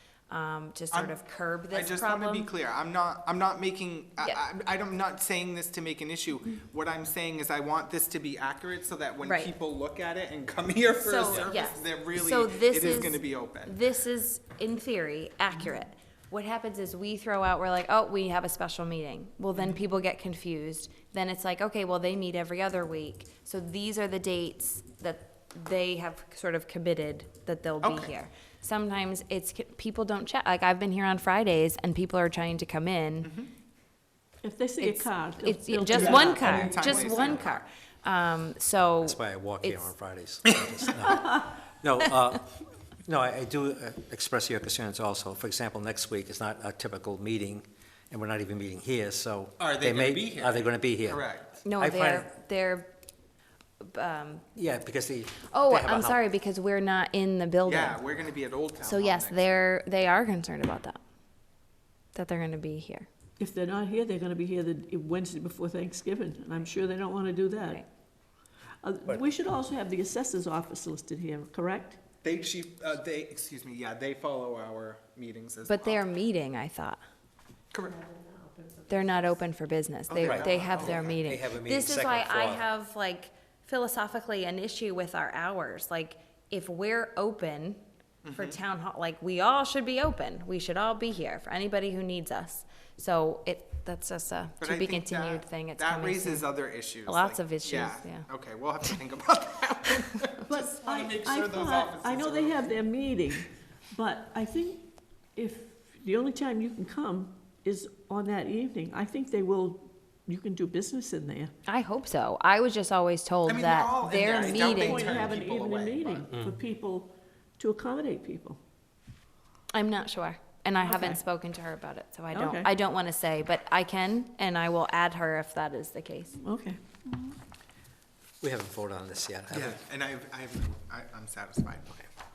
um, to sort I'm- of curb I this just want to be problem. clear, I'm not, I'm not making, Yeah. Mm-hmm. I, I- I'm not saying this to make an issue. What I'm saying is I want this to be accurate so that when Right. people look at it and come here for a So, service, yes. they're really, So this it is going to be open. This is, in theory, accurate. Mm-hmm. What happens is we throw out, we're like, oh, we have a special meeting. Well, then Mm-hmm. people get confused. Then it's like, okay, well, they meet every other week. So these are the dates that they have sort of committed that they'll be Okay. here. Sometimes it's, c- people don't check, like, I've been here on Fridays and people are trying to come in. If they see a It's, car, they'll- it's they'll just do one that. car, Anytime just they see a one car. Um, so. That's why I walk here it's- on Fridays. I just- No, No, uh, no, I I do uh, express your concerns also. For example, next week is not a typical meeting, and we're not even meeting here, so. Are they gonna may- be here? Are they going to be here? Correct. No, I find- they're, they're Yeah, because the. Oh, they have a I'm hou- sorry, because we're not in the building. Yeah, we're going to be at Old Town. So Hall yes, next- they're, they are concerned about that, that they're gonna be here. If they're not here, they're gonna be here the Wednesday before Thanksgiving, and I'm sure they don't wanna do Right. that. Uh, We should also have the assessor's office listed here, correct? They, she, uh, they, excuse me, yeah, they follow our meetings as well. But they are meeting, I thought. Correct. They're not open for business. They, they're they not. have their meeting. They have a meeting This is second why I floor. have like philosophically an issue with our hours. Like, if we're open for Mm-hmm. town hall, like, we all should be open. We should all be here for anybody who needs us. So it, that's just a But to I be think continued that- thing. It's That coming raises soon. other issues. Lots like- of issues, yeah. Okay, we'll have to think about that. But wanna I, make I sure those thought, I offices know are they open. have their meeting, but I think if, the only time you can come is on that evening, I think they will, you can do business in there. I hope so. I was just always told I mean, they're all that in there. their I don't meeting think Point to turn have an people evening away, Mm. meeting for people, to accommodate people. I'm not sure, and I Okay. haven't spoken to her about it, so I don't, Okay. I don't want to say, but I can, and I will add her if that is the case. Okay. We haven't voted on this yet. have we? Yeah, and I've, I've, I, I'm satisfied.